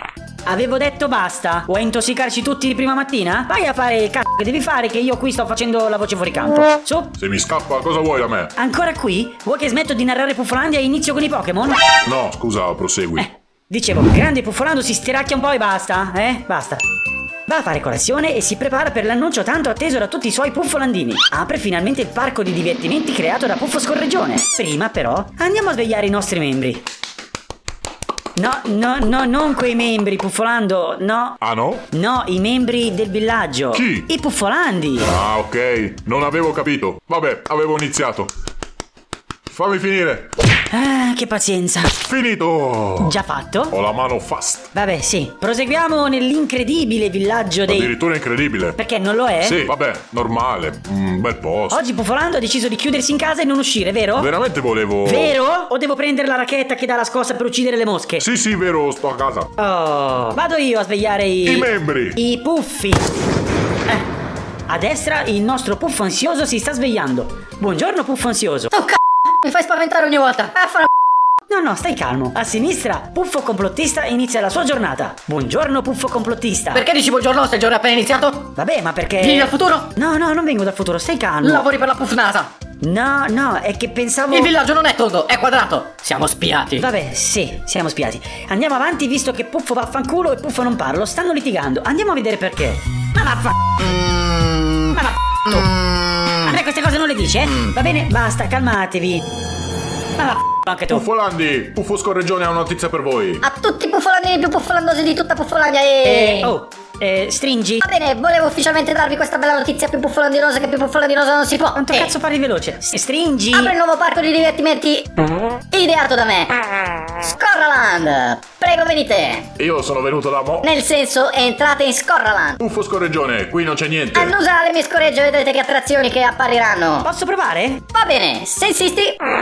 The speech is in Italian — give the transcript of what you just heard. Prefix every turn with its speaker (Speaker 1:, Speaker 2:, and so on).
Speaker 1: Avevo detto basta. Vuoi intossicarci tutti di prima mattina? Vai a fare il cazzo che devi fare che io qui sto facendo la voce fuori campo. Su,
Speaker 2: Se mi scappa, cosa vuoi da me?
Speaker 1: ancora qui? Vuoi che smetto di narrare Puffolandia e inizio con i Pokémon?
Speaker 2: No, scusa,
Speaker 3: Eh.
Speaker 2: prosegui.
Speaker 1: Dicevo, grande Puffolando si stiracchia un po' e basta, eh? Basta. Va a fare colazione e si prepara per l'annuncio tanto atteso da tutti i suoi puffolandini. Apre finalmente il parco di divertimenti creato da Puffo Scorreggione. Prima, però, andiamo a svegliare i nostri membri. No, no, no, non quei membri, Puffolando, no.
Speaker 2: Ah no?
Speaker 1: No, i membri del villaggio.
Speaker 2: Chi?
Speaker 1: I Puffolandi.
Speaker 2: Ah ok, non avevo capito. Vabbè, avevo iniziato. Fammi finire.
Speaker 1: Ah, che pazienza.
Speaker 2: Finito.
Speaker 1: Già fatto?
Speaker 2: Ho la mano fast.
Speaker 1: Vabbè, sì. Proseguiamo nell'incredibile villaggio dei...
Speaker 2: Addirittura incredibile.
Speaker 1: Perché non lo è?
Speaker 2: Sì, vabbè, normale. Un bel posto.
Speaker 1: Oggi Pofolando ha deciso di chiudersi in casa e non uscire, vero?
Speaker 2: Veramente volevo.
Speaker 1: Vero? O devo prendere la racchetta che dà la scossa per uccidere le mosche?
Speaker 2: Sì, sì, vero, sto a casa.
Speaker 1: Oh, vado io a svegliare i...
Speaker 2: I membri.
Speaker 1: I puffi. Eh, a destra il nostro puffo ansioso si sta svegliando. Buongiorno puffo ansioso.
Speaker 4: Mi fai spaventare ogni volta. Affanno.
Speaker 1: No, no, stai calmo. A sinistra, puffo complottista inizia la sua giornata. Buongiorno puffo complottista.
Speaker 4: Perché dici buongiorno se il giorno è appena iniziato?
Speaker 1: Vabbè, ma perché...
Speaker 4: Vieni dal futuro?
Speaker 1: No, no, non vengo dal futuro, stai calmo.
Speaker 4: Lavori per la Puff NASA.
Speaker 1: No, no, è che pensavo...
Speaker 4: Il villaggio non è tondo, è quadrato. Siamo spiati.
Speaker 1: Vabbè, sì, siamo spiati. Andiamo avanti visto che Puffo vaffanculo e Puffo non parlo. Stanno litigando. Andiamo a vedere perché. Ma vaffa... Ma vaffa... A me queste cose non le dice, eh?
Speaker 4: Mm.
Speaker 1: Va bene, basta, calmatevi. Ma vaffa... Anche tu.
Speaker 2: Puffolandi, Puffo Scorreggione ha una notizia per voi.
Speaker 4: A tutti i puffolandini più puffolandosi di tutta Puffolandia e...
Speaker 1: Eh, oh, eh, stringi.
Speaker 4: Va bene, volevo ufficialmente darvi questa bella notizia più puffolandinosa che più puffolandinosa non si può.
Speaker 1: Quanto
Speaker 4: Eh,
Speaker 1: cazzo parli veloce? S- Stringi.
Speaker 4: Apre il nuovo parco di divertimenti ideato da me. Scorraland! Prego venite!
Speaker 2: Io sono venuto da Mo.
Speaker 4: Nel senso, entrate in Scorraland.
Speaker 2: Puffo Scorreggione, qui non c'è
Speaker 1: Eh,
Speaker 2: niente.
Speaker 4: Annusa le mie scoregge e vedrete che attrazioni che appariranno.
Speaker 1: Posso provare?
Speaker 4: Va bene, se insisti...